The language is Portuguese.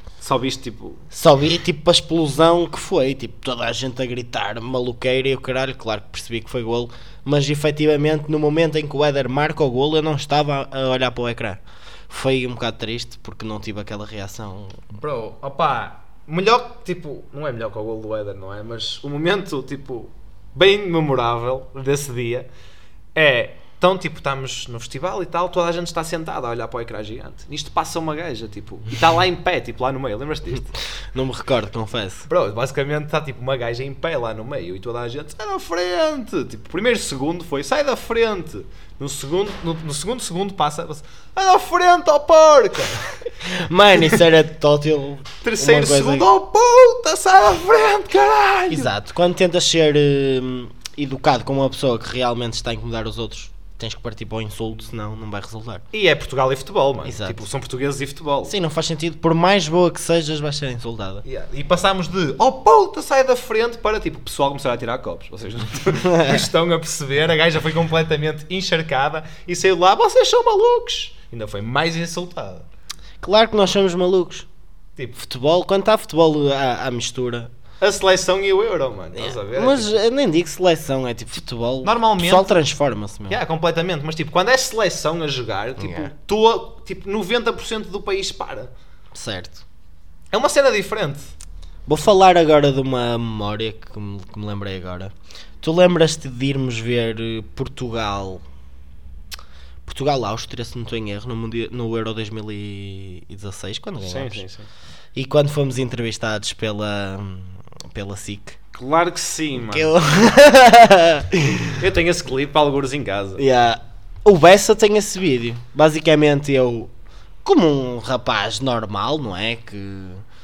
Só viste tipo. Só vi, tipo, a explosão que foi. Tipo, toda a gente a gritar, maluqueira e o caralho. Claro que percebi que foi golo. Mas, efetivamente, no momento em que o Éder marca o golo, eu não estava a olhar para o ecrã. Foi um bocado triste, porque não tive aquela reação... Bro, opá, melhor que tipo. Não é melhor que o gol do Éder, não é? Mas o momento tipo. Bem memorável desse dia é. Então, tipo, estamos no festival e tal, toda a gente está sentada a olhar para o ecrã gigante. Nisto passa uma gaja, tipo, e está lá em pé, tipo, lá no meio. Lembras-te disto? Não me recordo, confesso. Bro, basicamente está tipo uma gaja em pé lá no meio e toda a gente sai da frente. Tipo, primeiro segundo foi sai da frente. No segundo, no, no segundo segundo passa, passa, sai da frente, ó porca! Mano, isso era tótil. Terceiro oh, uma coisa- segundo, ó puta, sai da frente, caralho! Exato, quando tentas ser hum, educado com uma pessoa que realmente está a incomodar os outros, tens que partir para o insulto, senão não vai resultar. E é Portugal e futebol, mano. Exato. Tipo, são portugueses e futebol. Sim, não faz sentido. Por mais boa que sejas, vais ser insultada. Yeah. E passámos de oh puta, sai da frente para tipo, o pessoal começar a tirar copos. Vocês não não estão a perceber. A gaja foi completamente encharcada e saiu de lá, vocês são malucos. Ainda foi mais insultada. Claro que nós somos malucos. Tipo, Futebol, quando há futebol há, há mistura. É. a seleção e o euro, mano. Estás a ver? Tipo, Mas eu nem digo seleção, é tipo futebol. Normalmente- O pessoal transforma-se mesmo. Yeah, completamente. Mas tipo, quando é seleção a jogar, tipo, Yeah. tô- tipo 90% do país para. Certo. É uma cena diferente. Vou falar agora de uma memória que me, que me lembrei agora. Tu lembras-te de irmos ver eh, Portugal. Portugal-Áustria, se não estou em erro, no, Mundi- no Euro 2016, quando ganhámos. sim. E quando fomos entrevistados pela, hum, pela SIC. Claro que sim, mano. que Eu... eu- tenho esse clipe para alguns em casa. Yeah. O Bessa tem esse vídeo. Basicamente eu, como um rapaz normal, não é? Que